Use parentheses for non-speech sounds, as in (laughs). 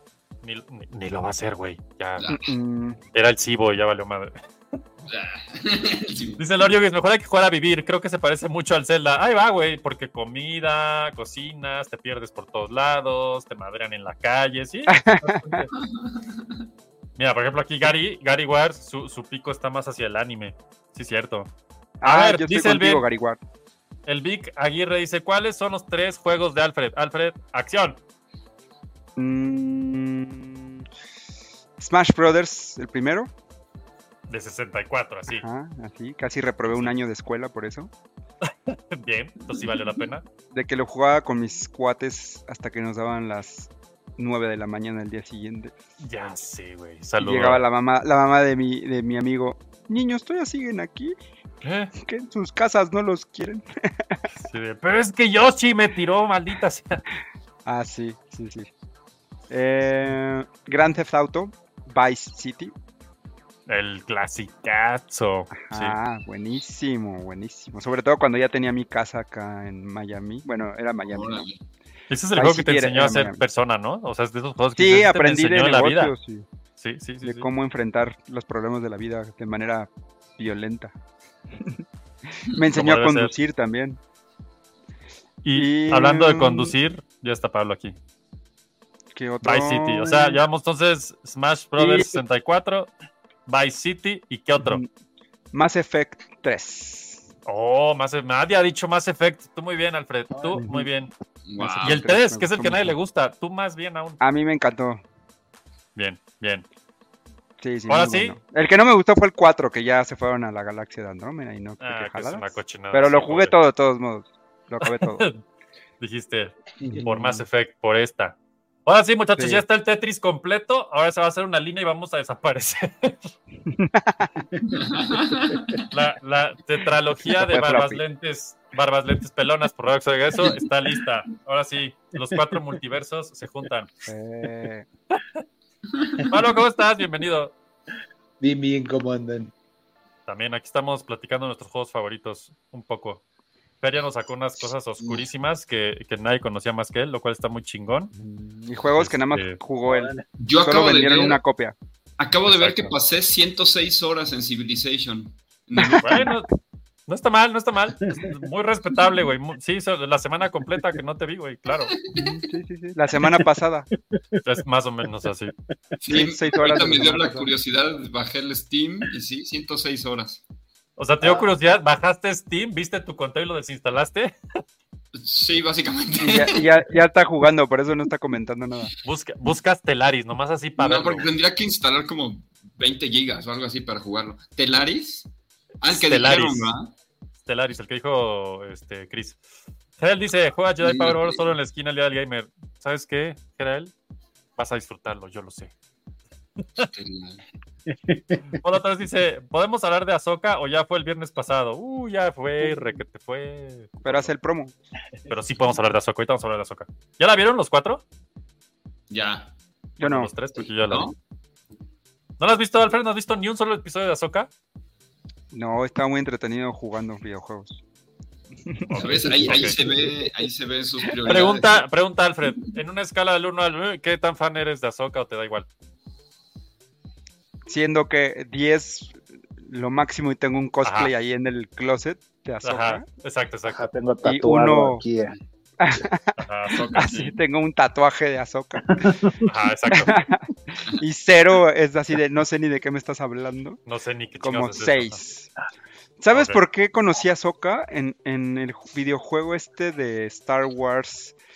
Ni, ni- ni lo va a hacer, güey, ya. Ya. Mm, Era el Cibo, ya valió madre. (laughs) Sí. Dice Lorio que es mejor hay que jugar a vivir. Creo que se parece mucho al Zelda. Ahí va, güey, porque comida, cocinas, te pierdes por todos lados, te madrean en la calle, (laughs) ¿sí? bastante. Mira, por ejemplo, aquí Gary, Gary Ward, su, su pico está más hacia el anime. Sí, cierto. A Ah, ver, yo estoy dice el contigo, bien. Gariguar. El Vic Aguirre dice: ¿Cuáles son los tres juegos de Alfred? Alfred, acción. Mm, Smash Brothers, el primero. De 64, así. Ajá, así. Casi reprobé un año de escuela por eso. (laughs) Bien, entonces sí valió la pena. De que lo jugaba con mis cuates hasta que nos daban las 9 de la mañana el día siguiente. Ya sé, güey. Y Saludos. llegaba la mamá, la mamá de mi, de mi amigo. Niños, ¿todavía siguen aquí? ¿Eh? Que en sus casas no los quieren. Sí, de, Pero es que Yoshi me tiró, maldita sea. Ah, sí, sí, sí. Eh, Grand Theft Auto, Vice City. El clasicazo. Sí. Ah, buenísimo, buenísimo. Sobre todo cuando ya tenía mi casa acá en Miami. Bueno, era Miami. ¿no? Órale. Ese es el Ahí juego sí que te era- enseñó a era ser Miami. persona, ¿no? O sea, es de esos juegos que Sí, te- te aprendí de enseñó en la vida. negocios y Sí, sí, sí. de sí. cómo enfrentar los problemas de la vida de manera violenta. Me enseñó a debe ser. conducir también. Y y- hablando de conducir, ya está Pablo aquí. ¿Qué otro? Vice City. O sea, llevamos entonces Smash Brothers 64, Vice City y qué otro. Mm, Mass Effect 3. Oh, más, nadie ha dicho Mass Effect. Tú muy bien, Alfred. Tú muy bien. Wow. Y el creo que 3, ah, me que es el gustó que a nadie mucho. le gusta. Tú más bien aún. A mí me encantó. Bien, bien. Sí, sí, Ahora muy sí. bueno. El que no me gustó fue el 4, que ya se fueron a la galaxia de Andrómeda y no sé Ah, qué que es jaladas. una cochinada. Pero lo sí, jugué joder. todo, de todos modos. Lo acabé (laughs) todo. Dijiste, por Mass Effect, por esta. Ahora sí, muchachos, Sí. ya está el Tetris completo. Ahora se va a hacer una línea y vamos a desaparecer. La, la tetralogía Se de fue barbas floppy. lentes, barbas lentes pelonas por Rock Eso está lista. Ahora sí, los cuatro multiversos se juntan. Eh, Pablo, ¿cómo estás? Bienvenido. Bien, bien, ¿cómo andan? También aquí estamos platicando nuestros juegos favoritos un poco. Feria nos sacó unas cosas oscurísimas que, que nadie conocía más que él, lo cual está muy chingón. y juegos que nada más Este, jugó él. Yo Solo acabo de ver, vendieron una copia. acabo de ver que Exacto. pasé 106 horas (laughs) en Civilization. Bueno, no está mal, no está mal. Es Muy respetable, güey. Mu- Sí, so- la semana completa que no te vi, güey, claro. Sí, sí, sí. La semana pasada. Es más o menos así. (laughs) Sí, 106 horas ahorita de la me dio semana la pasada. curiosidad, bajé el Steam y sí, 106 horas. O sea, Ah. te dio curiosidad, bajaste Steam, viste tu conteo y lo desinstalaste. Sí, básicamente. Y ya, y ya, ya está jugando, por eso no está comentando nada. Busca, buscas Telaris, nomás así para. (laughs) No, verlo, porque güey. tendría que instalar como 20 gigas o algo así para jugarlo. ¿Telaris? Ah, el que Stellaris. dijeron, ¿verdad? Telaris, el que dijo este, Chris. Gerald dice: Juega Jedi Sí, Power ok. Oro solo en la esquina del día del gamer. ¿Sabes qué, Gerald? Vas a disfrutarlo, yo lo sé. Stellaris. Paul otra vez dice: ¿Podemos hablar de Azoka o ya fue el viernes pasado? Uh, ya fue, re que te fue. Pero hace el promo. Pero sí podemos hablar de Azoka. Ahorita vamos a hablar de Azoka. ¿Ya la vieron los cuatro? Ya. Yo no. Los tres, porque yo ya la ¿No? vi. ¿No la has visto, Alfred? ¿No has visto ni un solo episodio de Azoka? No, estaba muy entretenido jugando videojuegos. ¿Sabes? Ahí, ahí Ok. se ve, ahí se ven sus prioridades. Pregunta, pregunta, Alfred. En una escala del 1 al 9, ¿qué tan fan eres de Azoka o te da igual? Siendo que 10 lo máximo y tengo un cosplay Ajá. ahí en el closet de Azoka. Ajá, exacto, exacto. Ajá, tengo tatuado uno- (laughs) aquí. eh. Ajá, Ahsoka, (laughs) Así sí. tengo un tatuaje de Azoka. Ajá, exacto. Y cero es así de no sé ni de qué me estás hablando. No sé ni qué Como chingados es eso. 6. ¿Sabes Ok. por qué conocí a Soka en, en el ju- videojuego este de Star Wars?